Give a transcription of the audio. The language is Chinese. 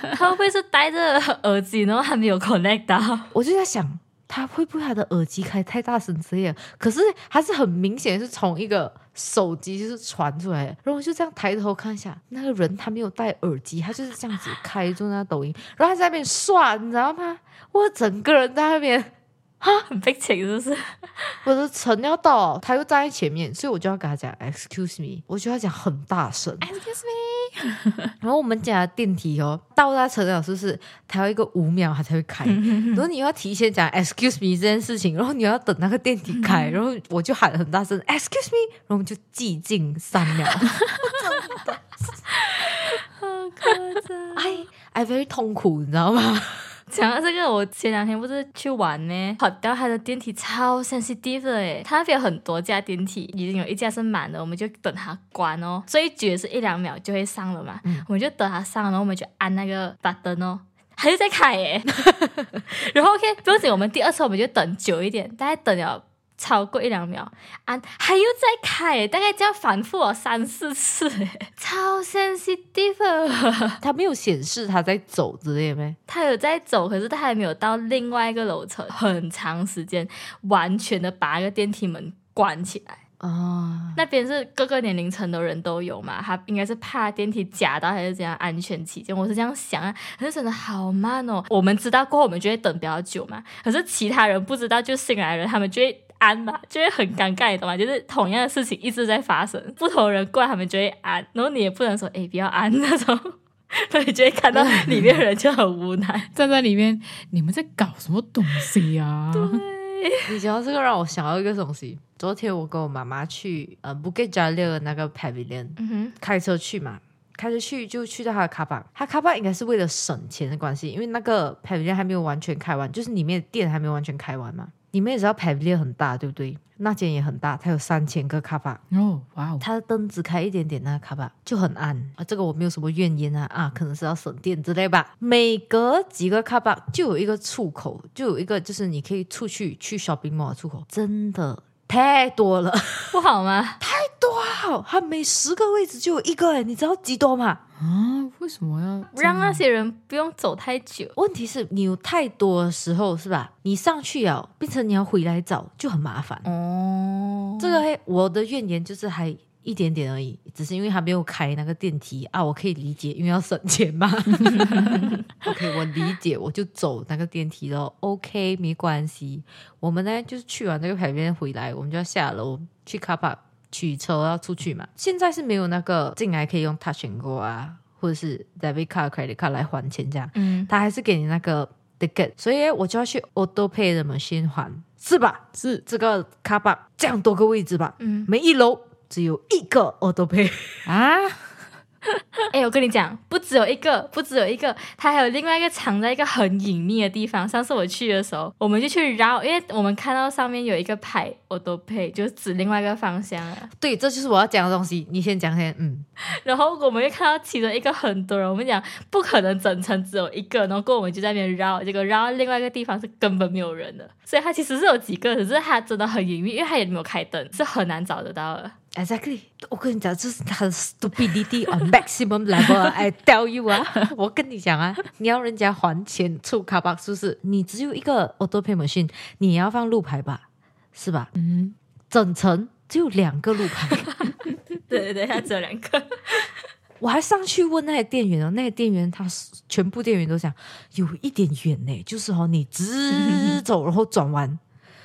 他会不会是戴着耳机，然后还没有 connect 到？ 我就在想，他会不会他的耳机开太大声之类的？可是还是很明显是从一个手机就是传出来的。然后我就这样抬头看一下，那个人他没有戴耳机，他就是这样子开住那抖音，然后他在那边刷，你知道吗？我整个人在那边，很悲情是不是？我的唇要到，他又站在前面，所以我就要跟他讲 “excuse me”，我就要讲很大声。 Excuse me，然后我们家的电梯哦，到达陈老师是它要一个五秒它才会 开，然后你又要提前讲 excuse me 这件事情，然后你要等那个电梯 开，然后我就喊得很大声 excuse me，然后我们就寂静三秒。好夸张。哎哎，very 痛苦，你知道吗？讲到这个，我前两天不是去玩呢，跑到它的电梯超 sensitive 的诶，它那边有很多架电梯，已经有一架是满的，我们就等它关哦，最绝是一两秒就会上了嘛，我们就等它上，然后我们就按那个 button 哦。它就在开耶， 然后 OK 不用紧，我们第二次我们就等久一点，大概等了超过一两秒，按还又在开耶，大概这样反复了三四次耶，超 sensitive 的。它没有显示它在走之类的咩？他有在走，可是他还没有到另外一个楼层，很长时间，完全的把那个电梯门关起来。啊，那边是各个年龄层的人都有嘛，他应该是怕电梯夹到还是怎样安全起见，我是这样想啊。可是真的好慢哦，我们知道过后我们就会等比较久嘛，可是其他人不知道就新来的人他们就会。安嘛，就会很尴尬，你懂吗？就是同样的事情一直在发生，不同人过来他们就会安，然后你也不能说诶不要安那种， 所以就会看到里面的人就很无奈。站在里面，你们在搞什么东西啊？你讲到这个让我想到一个东西。昨天我跟我妈妈去呃 Bukit Jalil 的那个 Pavilion，嗯哼，开车去嘛，开车去就去到他的卡巴，他卡巴应该是为了省钱的关系，因为那个 pavilion 还没有完全开完，就是里面的店还没有完全开完嘛。你们也知道 pavilion 很大，对不对？那间也很大，它有三千个卡巴，哦，哇哦，它的灯只开一点点，那个卡巴就很暗啊。这个我没有什么怨言啊啊，可能是要省电之类吧。每隔几个卡巴就有一个出口，就有一个就是你可以出去去 shopping mall 的出口，真的太多了。 不好吗？哇，它每十个位置就有一个，你知道几多吗？啊，为什么要这样让那些人不用走太久。问题是你有太多的时候是吧？你上去啊，变成你要回来找就很麻烦。哦这个还我的怨言就是还一点点而已，只是因为他没有开那个电梯啊，我可以理解，因为要省钱嘛。OK，我理解，我就走那个电梯咯。OK，没关系。我们呢就是去完这个排便回来，我们就要下楼去 car park 取车要出去嘛。现在是没有那个进来可以用 Touch and Go 啊，或者是 debit card、credit card 来还钱这样。嗯，他还是给你那个 ticket，所以我就要去 auto pay 的 machine 还，是吧？是这个卡吧这样多个位置吧，嗯，每一楼只有一个 auto pay，啊？哎、我跟你讲，不只有一个，不只有一个，它还有另外一个藏在一个很隐秘的地方。上次我去的时候，我们就去绕，因为我们看到上面有一个牌，我都配，就是指另外一个方向 啊。对，这就是我要讲的东西。你先讲先，嗯，然后我们又看到其中一个很多人，我们讲不可能整层只有一个，然后过后我们就在那边绕，结果绕到另外一个地方是根本没有人的，所以它其实是有几个，只是它真的很隐秘，因为它也没有开灯，是很难找得到的。 Exactly，我跟你讲，这是他的 stupidity on maximum level 啊。I tell you 啊，我跟你讲啊，你要人家还钱出卡吧，是不是？你只有一个 auto pay machine，你也要放路牌吧，是吧？嗯，整层只有两个路牌，对对对，它只有两个。我还上去问那个店员哦，那个店员他全部店员都讲有一点远呢，就是哦，你直走然后转弯，